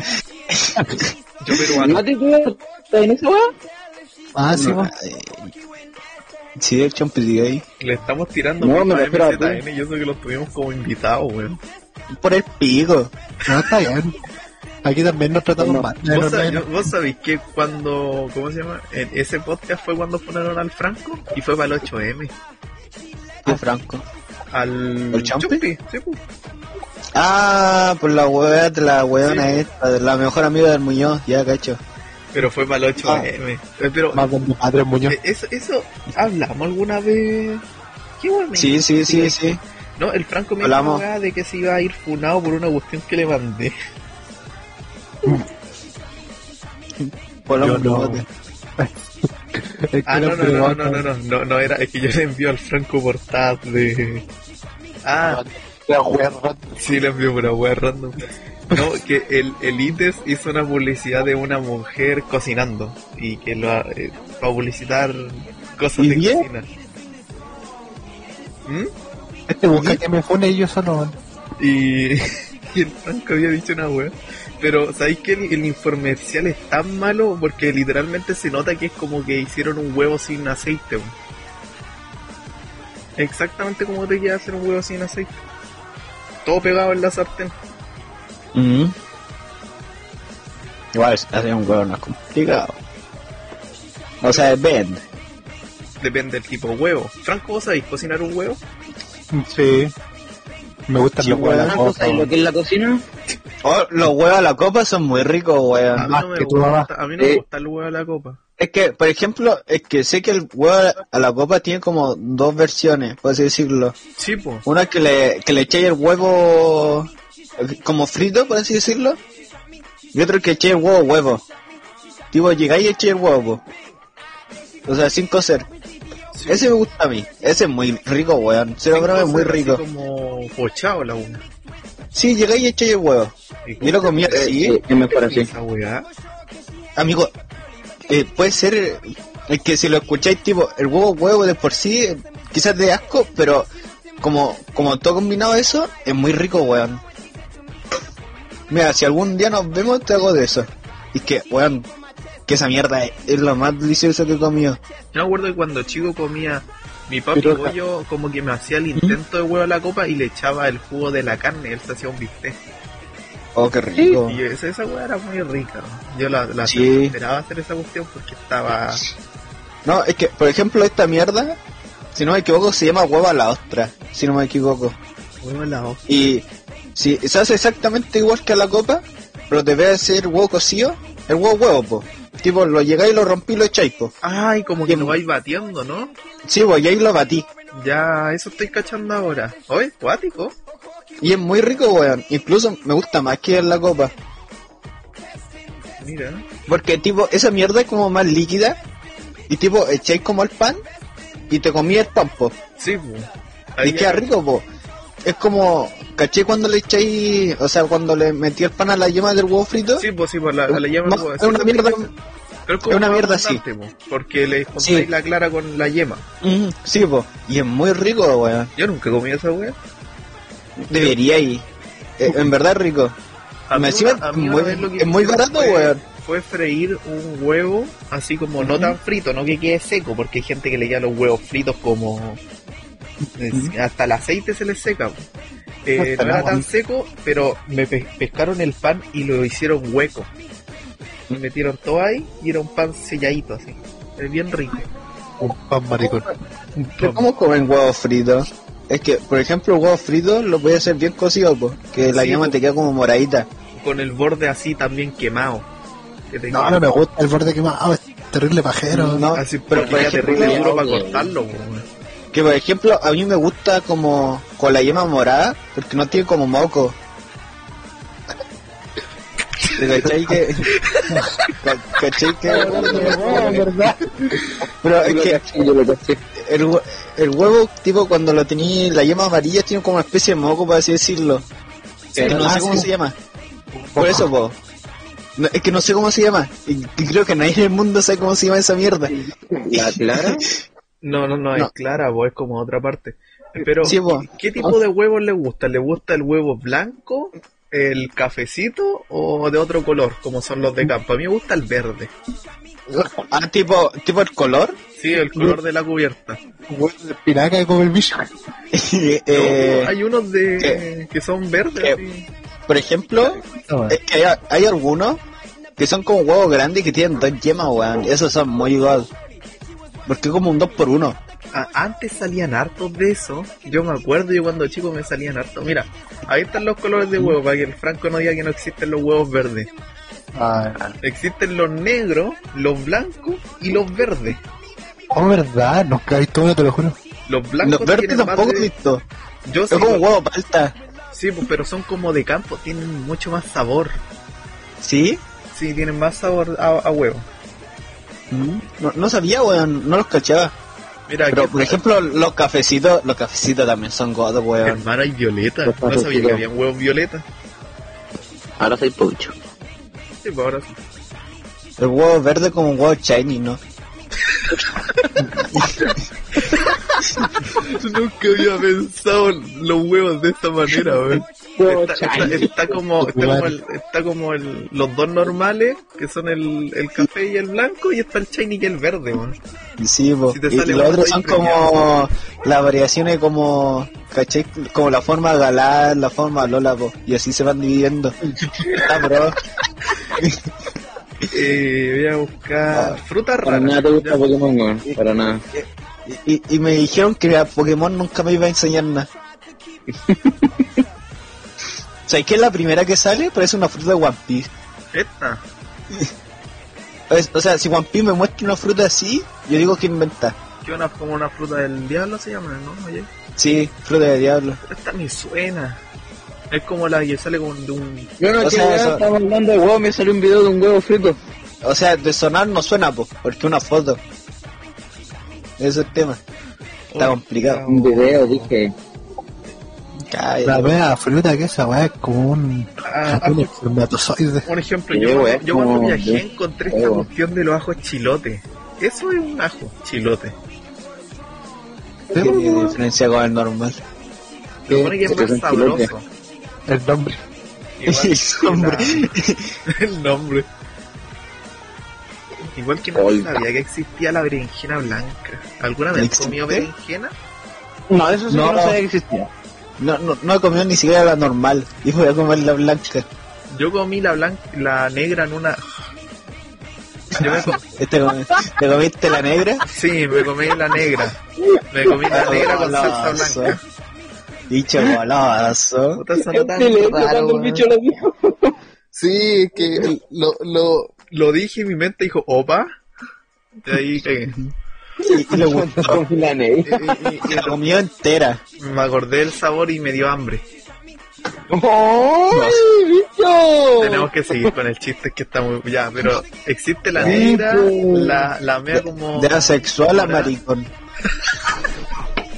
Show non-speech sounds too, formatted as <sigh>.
Yo peruano. Mati, tú estás en esa weá. Ah, sí, No, vos. eh, Si de hecho ahí. Le estamos tirando No, mucho me a refiero a ti. MZN y eso que lo tuvimos como invitado, weón. Por el pico. No, está bien. Aquí también nos tratamos No, mal. Ya, no, ¿Vos, no, sabés, no. vos sabés que cuando, ¿cómo se llama? En ese podcast fue cuando fueron al Franco y fue para el 8M. Ah, Franco. Al ¿El Champi? sí, pues. Ah, por la hueá de la hueona Sí. esta, de la mejor amiga del Muñoz, ya cacho. Pero fue para el 8M. Eh, Pero, Más con mi padre Muñoz. eh, eso, eso, hablamos alguna vez. ¿Qué weón me Sí, sí, sí, sí. No, el Franco me Hablamos. dijo de que se iba a ir funado por una cuestión que le mandé. Por la Yo no. huevote. Es que Ah, era no, no, no, privado. no, no, no, no, no era, es que yo le envío al Franco Portad de... Ah, La wea rota. sí, le envío una wea random. No, que el, el ITES hizo una publicidad de una mujer cocinando y que lo eh, para publicitar cosas ¿Y de bien? cocina. ¿Mm? Este busca que me fune y yo solo, wey. Y, <laughs> y el Franco había dicho una wea. Pero, ¿sabéis que el, el informe especial es tan malo? Porque literalmente se nota que es como que hicieron un huevo sin aceite. weón. Exactamente como te queda hacer un huevo sin aceite. Todo pegado en la sartén. Mm-hmm. Mm. Igual, hacer un huevo no es complicado. O sea, es vende. Depende del tipo de huevo. Franco, ¿vos sabéis cocinar un huevo? Sí. Me gustan Sí, los huevos. de weón, la Franco, copa, ¿sabes lo que es la cocina? Oh, los huevos a la copa son muy ricos, A mí weón. más no me que tu gusta, a mí no me Sí. gusta el huevo a la copa. Es que, por ejemplo, es que sé que el huevo a la copa tiene como dos versiones, por así decirlo. Sí, po. Una que le, que le echáis el huevo eh, como frito, por así decirlo. Y otro que echáis el huevo huevo. Tipo, llegáis y echáis el huevo. O sea, sin cocer. Sí. Ese me gusta a mí. Ese es muy rico, weón. Se lo es muy Entonces, así rico. como pochado la una. Sí, llegáis y echáis el huevo. Yo lo comí así, Sí, es mejor así. Esa weá. amigo. eh, puede ser eh, es que si lo escucháis, tipo, el huevo huevo de por sí, eh, quizás de asco, pero como, como todo combinado eso, es muy rico, weón. Mira, si algún día nos vemos, te hago de eso. Y que, weón, que esa mierda es, es lo más delicioso que he comido. Yo me acuerdo que cuando chico comía mi papi Piroja. bollo, como que me hacía ¿Mm? el intento de huevo a la copa y le echaba el jugo de la carne, él se hacía un bistec. Oh, qué rico. Y yo, esa, esa hueá era muy rica. Yo la, la Sí. esperaba hacer esa cuestión porque estaba. No, es que, por ejemplo, esta mierda, si no me equivoco, se llama huevo a la ostra, si no me equivoco. Huevo a la hoja. Y si se hace exactamente igual que a la copa, pero te ve hacer huevo cocido, el huevo huevo, po. Tipo, lo llegáis, lo rompí, lo echáis, po. Ay, como que Bien. lo vais batiendo, ¿no? Sí, po, y ahí lo batí. Ya, eso estoy cachando ahora. Oye, cuático. Y es muy rico, weón. Incluso me gusta más que en la copa. Mira. Porque, tipo, esa mierda es como más líquida. Y, tipo, echáis como el pan y te comí el pan, po. Sí, pues. Y queda rico, po. Es como, caché cuando le echáis, o sea, cuando le metí el pan a la yema del huevo frito. Sí, pues, sí, pues, la, la llama Más- pues, es sí, una pues, mierda. pero como es una más mierda así. abundante, pues, Porque le juntáis Sí. la clara con la yema. Mm, sí, po. Y es muy rico, weón. Yo nunca comí esa weá. Debería ir. Eh, en verdad es rico. A mí Encima, una- a mí una muy- vez lo que es muy hicieron barato, fue- weón. Fue freír un huevo así como no Ujú. tan frito, no que quede seco, porque hay gente que le queda los huevos fritos como. es- Hasta el aceite se les seca. po. Eh, Hasta no era la- tan seco, pero me pe- pescaron el pan y lo hicieron hueco. Me metieron todo ahí y era un pan selladito así. Es bien rico. Un pan maricón. Pero ¿Cómo comen huevo frito? Es que, por ejemplo, el huevo frito lo voy a hacer bien cocido, po. Que la Sí, yema po. te queda como moradita. Con el borde así también quemado. Que te No, queda- no me gusta el borde quemado. Es terrible pajero. No, Así, pero pero por queda ejemplo, terrible ya, duro para ok. cortarlo. po. Que por ejemplo, a mí me gusta como con la yema morada, porque no tiene como moco. ¿Te cachai que.? <laughs> ca- ¿cachai que.? ¿verdad? Pero Yo es lo que caché, yo lo caché. el, hue- el huevo, tipo, cuando lo tenía la yema amarilla, tiene como una especie de moco, por así decirlo. que no sé asco. cómo se llama. Por eso, po. No, es que no sé cómo se llama. Y, y creo que nadie en el mundo sabe cómo se llama esa mierda. La clara, No, no, no, No. es clara, po, es como otra parte. Pero, Sí, po. ¿qué tipo de huevos le gusta? ¿Le gusta el huevo blanco, el cafecito o de otro color, como son los de campo? A mí me gusta el verde. <laughs> Ah, tipo, tipo el color. <laughs> Sí, el color de la cubierta. Huevo de espinaca como el bicho. Eh, No, hay unos de ¿qué? que son verdes. ¿Qué? así. por ejemplo, No, Es que hay, hay algunos que son como huevos grandes que tienen dos yemas, weón. Esos son muy god. Porque es como un 2 por 1 A- Ah, antes salían hartos de eso. Yo me acuerdo, yo cuando chico me salían hartos. Mira, ahí están los colores de huevo, para que el Franco no diga que no existen los huevos verdes. Ah, Existen los negros, los blancos y los verdes. oh, verdad, nunca he visto uno, te lo juro. Los blancos Los verdes tienen más tampoco de- he visto. Yo Es sí, como un lo- huevo palta. sí, pues, pero son como de campo, tienen mucho más sabor. ¿Sí? Sí, tienen más sabor a, a huevo. Mm. No, no sabía, weón. No los cachaba. Mira, Pero, aquí- por ejemplo, los cafecitos, los cafecitos también son god, weón. hermano, hay violeta. Los No sabía cafecitos. que había huevos violeta. ahora soy pocho. Sí, pues ahora sí. El huevo verde como un huevo shiny, ¿no? Nunca había pensado los huevos de esta manera, weón. Está, está- está como, está como, el- está como el- los dos normales, que son el, el café y el blanco, y está el shiny que el verde, weón. Sí, po. Si te y sale los uno, otros te son premiado. como las variaciones como, ¿cachai? Como la forma galán, la forma lola, po. Y así se <laughs> van dividiendo. ah, bro. Eh, voy a buscar frutas Para nada raras. te gusta Pokémon, weón. Para nada. Y, y- y me dijeron que a Pokémon nunca me iba a <laughs> enseñar nada. ¿Sabes qué es la primera que sale? Parece una fruta de One Piece. Esta. Es- o sea, si One Piece me muestra una fruta así, yo digo que inventa. Que una, como una fruta del diablo se llama, ¿no? Oye. Sí, fruta de diablo. Esta me suena. Es como la que sale con de un. Yo no O tengo sea, nada, eso- estamos hablando de huevo, me salió un video de un huevo frito. O sea, de sonar no suena, po, porque una foto. Ese es el tema. Oh, Está complicado. Un video, dije. Cállate. La wea fruta que esa weá es como un. Ah, ah, un espermatozoide. un ejemplo, Sí, yo, güey, cuando- yo cuando como- viajé encontré esta Huevo. cuestión de los ajos chilote. Eso es un ajo, chilote. Tiene diferencia con el normal. Se supone que es Sí, más es un chilote. sabroso. El nombre. Igual que Hombre. la- <laughs> el nombre. Igual que no Olga. sabía que existía la berenjena blanca. ¿Alguna vez ¿Existe? comió berenjena? No, eso sí que no sabía que existía. No, no, no he comido ni siquiera la normal. Y voy a comer la blanca. Yo comí la blanca, la negra en una. Yo me com- <laughs> Este com- ¿Te comiste la negra? Sí, me comí la negra. Me comí la negra Ah, con salsa Goloso. blanca. Bicho <laughs> goloso. Puta, sonó tan raro, cuando el weón. bicho lo dijo. Sí, es que lo, lo, lo dije y mi mente dijo, opa. De ahí eh, cagué. Y, y lo gustó. Con la Y- y- Y la comió entera. y me acordé del sabor y me dio hambre. ¡Ay, Tenemos que seguir con el chiste que está muy. Ya, pero existe la negra, la, la mea como. De asexual a Ahora- maricón.